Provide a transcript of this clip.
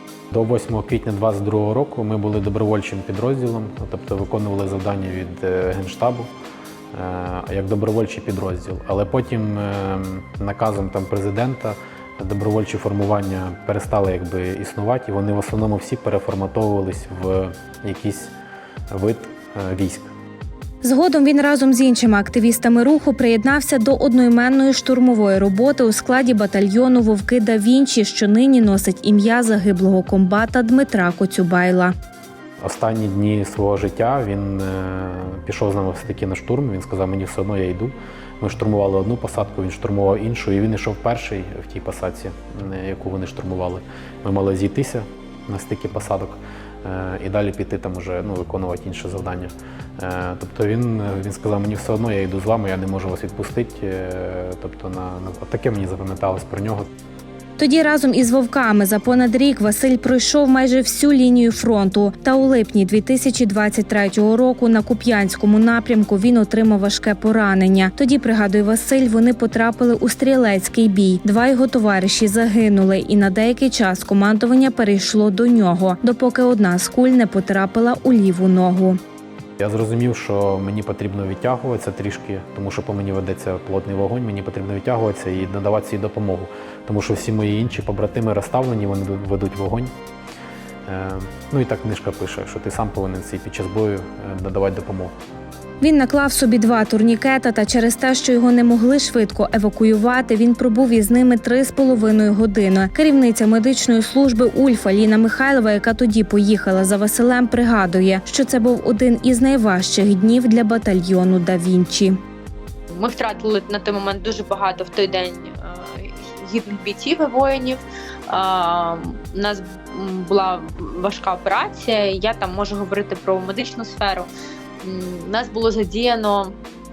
До 8 квітня 2022 року ми були добровольчим підрозділом, ну, тобто виконували завдання від е, Генштабу е, як добровольчий підрозділ. Але потім е, наказом там, президента добровольчі формування перестали якби, існувати, і вони в основному всі переформатовувались в якийсь вид е, військ. Згодом він разом з іншими активістами руху приєднався до одноіменної штурмової роботи у складі батальйону Вовки да Вінчі, що нині носить ім'я загиблого комбата Дмитра Коцюбайла. Останні дні свого життя він е, пішов з нами все-таки на штурм. Він сказав, мені все одно я йду. Ми штурмували одну посадку, він штурмував іншу, і він йшов перший в тій посадці, яку вони штурмували. Ми мали зійтися на стикі посадок е, і далі піти там уже ну, виконувати інше завдання. Е, Тобто він, він сказав, мені все одно я йду з вами, я не можу вас відпустити. Е, Тобто на, на таке мені запам'яталось про нього. Тоді разом із вовками за понад рік Василь пройшов майже всю лінію фронту. Та у липні 2023 року на Куп'янському напрямку він отримав важке поранення. Тоді, пригадує Василь, вони потрапили у стрілецький бій. Два його товариші загинули, і на деякий час командування перейшло до нього, допоки одна з куль не потрапила у ліву ногу. Я зрозумів, що мені потрібно відтягуватися трішки, тому що по мені ведеться плотний вогонь, мені потрібно відтягуватися і надавати цій допомогу. Тому що всі мої інші побратими розставлені, вони ведуть вогонь. Е, Ну і так книжка пише, що ти сам повинен під час бою е, надавати допомогу. Він наклав собі два турнікета, та через те, що його не могли швидко евакуювати, він пробув із ними три з половиною години. Керівниця медичної служби Ульфа Ліна Михайлова, яка тоді поїхала за Василем, пригадує, що це був один із найважчих днів для батальйону Да Вінчі. Ми втратили на той момент дуже багато в той день е, гідних бійців і воїнів. Е, У нас була важка операція. Я там можу говорити про медичну сферу. У нас було задіяно